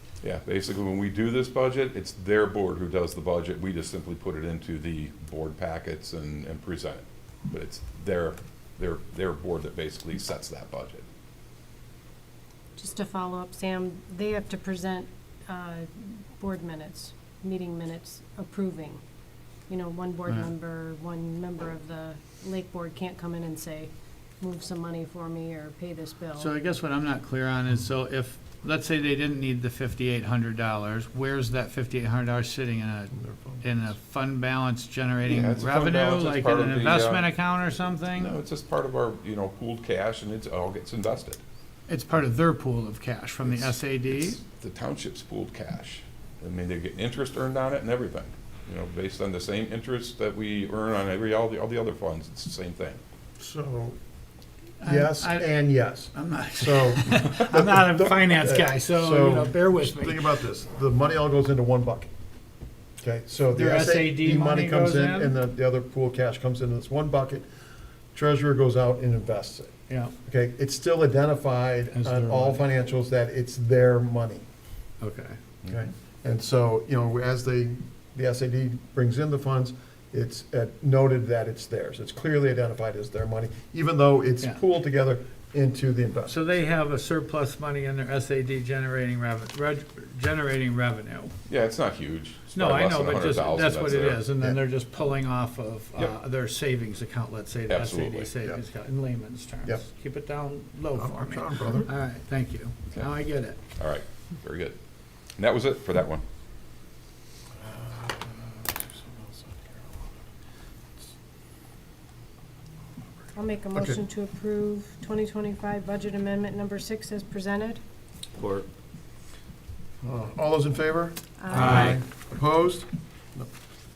Yeah, basically, when we do this budget, it's their board who does the budget. We just simply put it into the board packets and, and present it. But it's their, their, their board that basically sets that budget. Just to follow up, Sam, they have to present uh, board minutes, meeting minutes approving. You know, one board Right. member, one member of the Lake Board can't come in and say, move some money for me or pay this bill. So I guess what I'm not clear on is, so if, let's say they didn't need the fifty-eight hundred dollars, where's that fifty-eight hundred dollars sitting in a, in a fund balance generating Yeah, it's a fund revenue? balance, it's Like part in an of the, uh, investment account or something? No, it's just part of our, you know, pooled cash and it's, all gets invested. It's part of their pool of cash from the It's- SAD? it's The township's pooled cash. I mean, they get interest earned on it and everything, you know, based on the same interest that we earn on every, all the, all the other funds, it's the same thing. So, I- yes I- and yes. I'm not, So, I'm not a finance guy, So- so, you know, bear with think me. about this, the money all goes into one bucket. Okay, so the Their SAD money SAD money comes goes in, in? and the, the other pool cash comes into this one bucket. Treasurer goes out and invests it, Yeah, okay? It's still identified As on their all financials that it's their money, okay. okay? And so, you know, as they, the SAD brings in the funds, it's uh, noted that it's theirs. It's clearly identified as their money, even though it's Yeah. pooled together into the investment. So they have a surplus money in their SAD generating revenue, generating revenue. Yeah, it's not huge. It's No, probably I less know, than but just, 100,000 that's what it there. is, and Yeah. then they're just pulling off of uh, Yep. their savings account, let's say, the Absolutely. SAD savings account, in layman's Yep. terms. Keep it down low I'm- for I'm me. trying, All brother. right, thank you. Okay. Now I get it. All right, very good. And that was it for that one. I'll make a motion to approve 2025 budget amendment number six as presented. Uh, All those in favor? Aye. Opposed? No.